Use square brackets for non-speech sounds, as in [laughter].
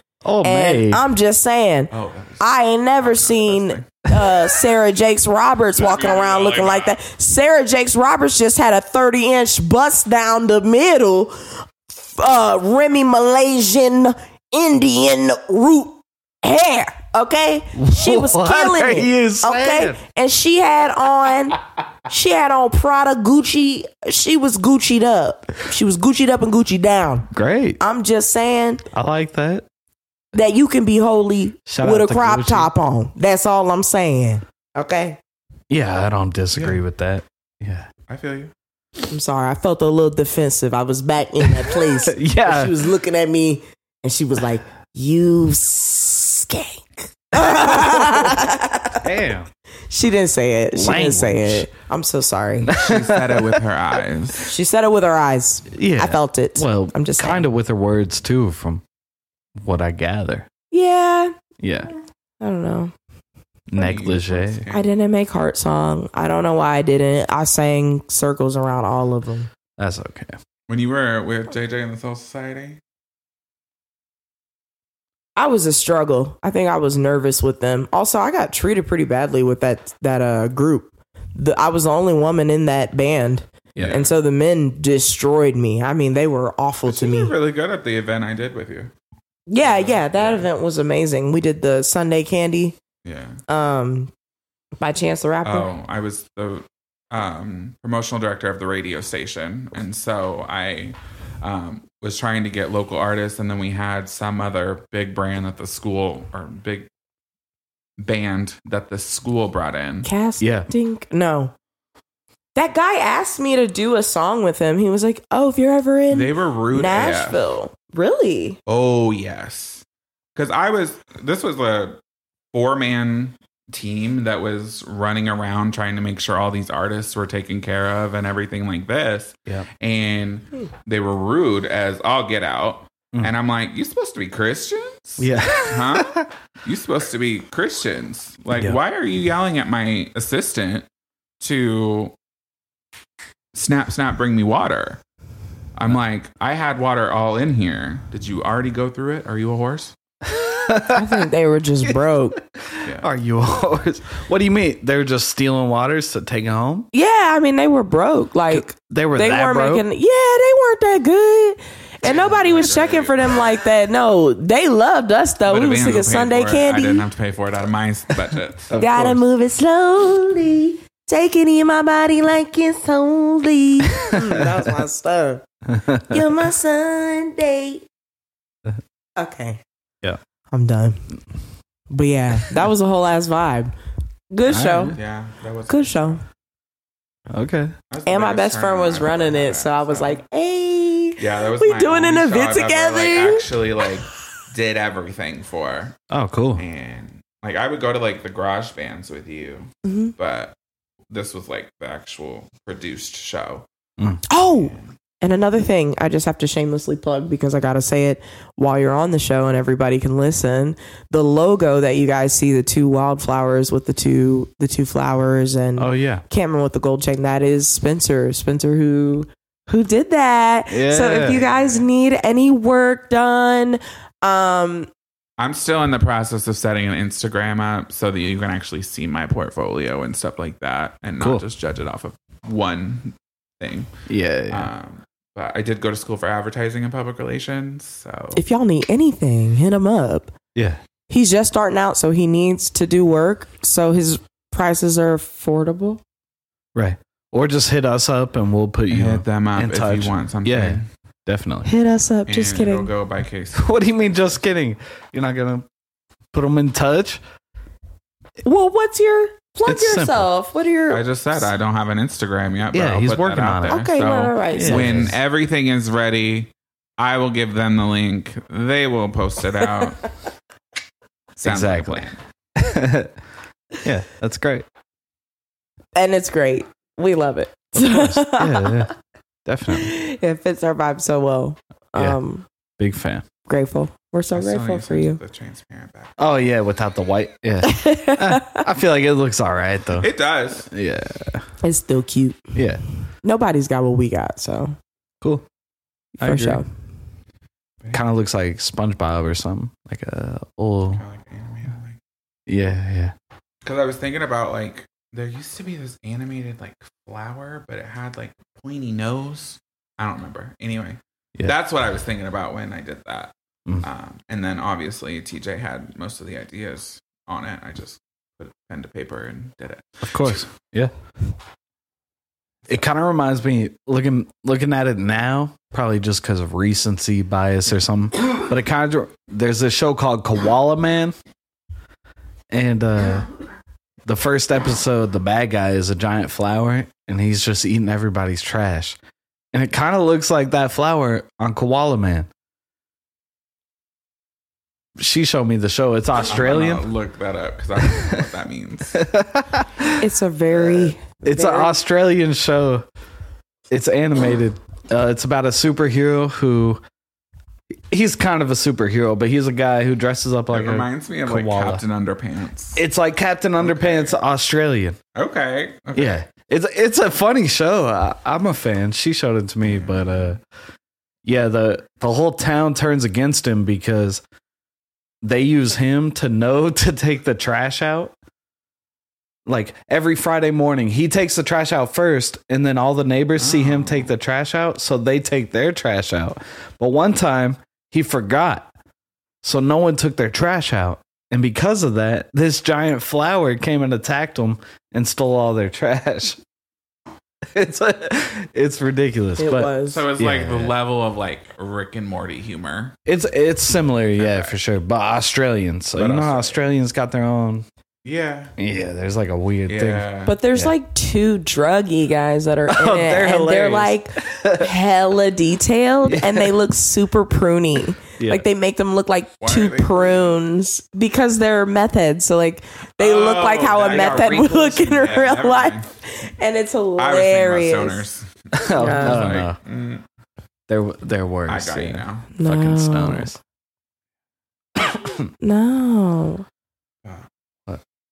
Oh and man, I'm just saying, Oh, that was- I ain't never that's seen right. uh, Sarah Jakes Roberts walking around looking like that. Sarah Jakes Roberts just had a 30 inch bust down the middle, uh, Remy Malaysian Indian root hair. Okay, she was [laughs] What killing are it. you okay, saying? and she had on, she had on Prada Gucci. She was Gucci'd up. She was Gucci'd up and Gucci down. great. I'm just saying I like that. that you can be holy Shout with out a to crop Gucci. top on. That's all I'm saying. Okay. Yeah, I don't disagree with that. Yeah, I feel you. I'm sorry. I felt a little defensive. I was back in that [laughs] place. [laughs] yeah. She was looking at me and she was like, You skank. [laughs] Damn. she didn't say it. She didn't say Language. it. I'm so sorry. She said it with her eyes. She said it with her eyes. [laughs] Yeah. I felt it. Well, I'm just kind of with her words too, from what I gather. Yeah. Yeah, I don't know. negligee. I didn't make Heart Song. I don't know why I didn't. I sang circles around all of them. That's okay. When you were with JJ in the Soul Society, I was a struggle. I think I was nervous with them. Also, I got treated pretty badly with that that uh group. The, I was the only woman in that band, Yeah. and so the men destroyed me. I mean, they were awful to you me. were really good at the event I did with you. yeah, yeah, that event was amazing. We did the Sunday Candy Yeah. um by Chance the Rapper. Oh, I was the um, promotional director of the radio station, and so I um, was trying to get local artists, and then we had some other big brand that the school or big band that the school brought in. Casting? Yeah. No. That guy asked me to do a song with him. He was like, "Oh, if you're ever in They were rude. AF. Nashville, really? Oh yes, because I was. This was a four man team that was running around trying to make sure all these artists were taken care of and everything like this. Yeah. Hmm. and they were rude as all get out. Mm. And I'm like, you supposed to be Christians? Yeah. [laughs] Huh? you supposed to be Christians. Like, Yeah. why are you yelling at my assistant to snap, snap, bring me water? I'm like, I had water all in here. Did you already go through it? Are you a horse? I think they were just broke." Are you a horse? What do you mean? They're just stealing waters to take it home? Yeah, I mean they were broke. Like They were they that weren't broke. making. Yeah, they weren't that good, and nobody was checking for them like that. No, they loved us though. But Oh, we was Evangeline singing paid Sunday for it. I didn't Candy. have to pay for it out of my [laughs] budget. Of Gotta [laughs] course. move it slowly. Take it in my body like it's holy. Mm, that was my stuff. You're my Sunday. Okay. Yeah. I'm done. But yeah, that was a whole ass vibe. Good All show. right. yeah, that was Good show. [laughs] Okay. that was the And my biggest best friend turnout was I've ever running had, it, so I was so. like, "Hey, Yeah, that was We my doing an only event show I've ever, like, together? actually, [laughs] like did everything for, Oh, cool. and like I would go to like the garage bands with you, Mhm. but this was like the actual produced show. oh!" And another thing, I just have to shamelessly plug because I gotta say it while you're on the show and everybody can listen. The logo that you guys see—the two wildflowers with the two the two flowers and Oh yeah. Cameron with the gold chain. That is Spencer. Spencer who who did that. So if Yeah. you guys need any work done, um, I'm still in the process of setting an Instagram up so that you can actually see my portfolio and stuff like that, and not Cool. just judge it off of one thing. Yeah. yeah. Um, but I did go to school for advertising and public relations, so if y'all need anything, hit him up. yeah. he's just starting out, so he needs to do work. So his prices are affordable. Right. Or just hit us up and we'll put you hit up. them up in if touch. you want something. Yeah. Definitely. [laughs] Hit us up. just And It'll kidding. go by case. What do you mean? Just kidding. You're not gonna put them in touch? well, what's your plug It's simple. yourself? What are your I just said I don't have an Instagram yet. But Yeah, I'll he's put working that on out it. There. okay? So right, right, right. When Yes. everything is ready, I will give them the link. They will post [laughs] it out. Sounds like a Exactly. plan. [laughs] yeah, that's great. and it's great. We love it. [laughs] [laughs] Yeah, yeah. Definitely. it fits our vibe so well. Yeah. Um, Big fan. grateful. We're so I still grateful need for to you. put The transparent back. Oh yeah, without the white. [laughs] Yeah, Eh, I feel like it looks all right though. It does. Yeah, It's still cute. yeah, Nobody's got what we got, so cool. I for agree. sure. Kind of looks like SpongeBob or something, like a old. Kinda like animated, like- Yeah, yeah. Because I was thinking about like there used to be this animated like flower, but it had like pointy nose. I don't remember. Anyway, Yeah. that's what I was thinking about when I did that. Mm. Um, and then obviously TJ had most of the ideas on it. I just put pen to paper and did it. Of course. Yeah. It kind of reminds me looking looking at it now, probably just because of recency bias or something. But it kind of there's a show called Koala Man, and uh, the first episode, the bad guy is a giant flower, and he's just eating everybody's trash, and it kind of looks like that flower on Koala Man. She showed me the show. It's I'm [laughs] gonna Australian. [laughs] look that up because I don't know what that means. It's a very It's an very- Australian show. It's animated. Uh, it's about a superhero who he's kind of a superhero, but he's a guy who dresses up [laughs] like it a- reminds me of like koala. Captain Underpants. It's like Captain Underpants Australian. okay. okay. Yeah, it's it's a funny show. I, I'm a fan. She showed it to me, but uh, yeah the the whole town turns against him because they use him to know [laughs] to take the trash out. Like every Friday morning, he takes the trash out first, and then all the neighbors see him take the trash out, so they take their trash out. But one time he forgot, so no one took their trash out. And because of that, this giant flower came and attacked them and stole all their trash. [laughs] It's it's ridiculous, it but was. So it's like the Yeah. level of like Rick and Morty humor. It's it's similar, yeah, for sure. But Australians, so But you know how Australia. Australians got their own. Yeah. Yeah, there's like a weird Yeah. But there's Yeah. like two druggy guys that are in [laughs] Oh, it, they're and they're hilarious. like hella [laughs] detailed, and they look super pruny. Yeah. Like they make them look like Why two are they- prunes because they're meth heads. So like they look Oh, like how a I meth got head [laughs] would wrinkles look in and- yeah, real never mind. life, and it's I was thinking about hilarious. stoners. thing. [laughs] oh, Yeah. no, Like, no, mm, they're they're I worse. got you yeah. [laughs] now. Fucking No. stoners. No. What?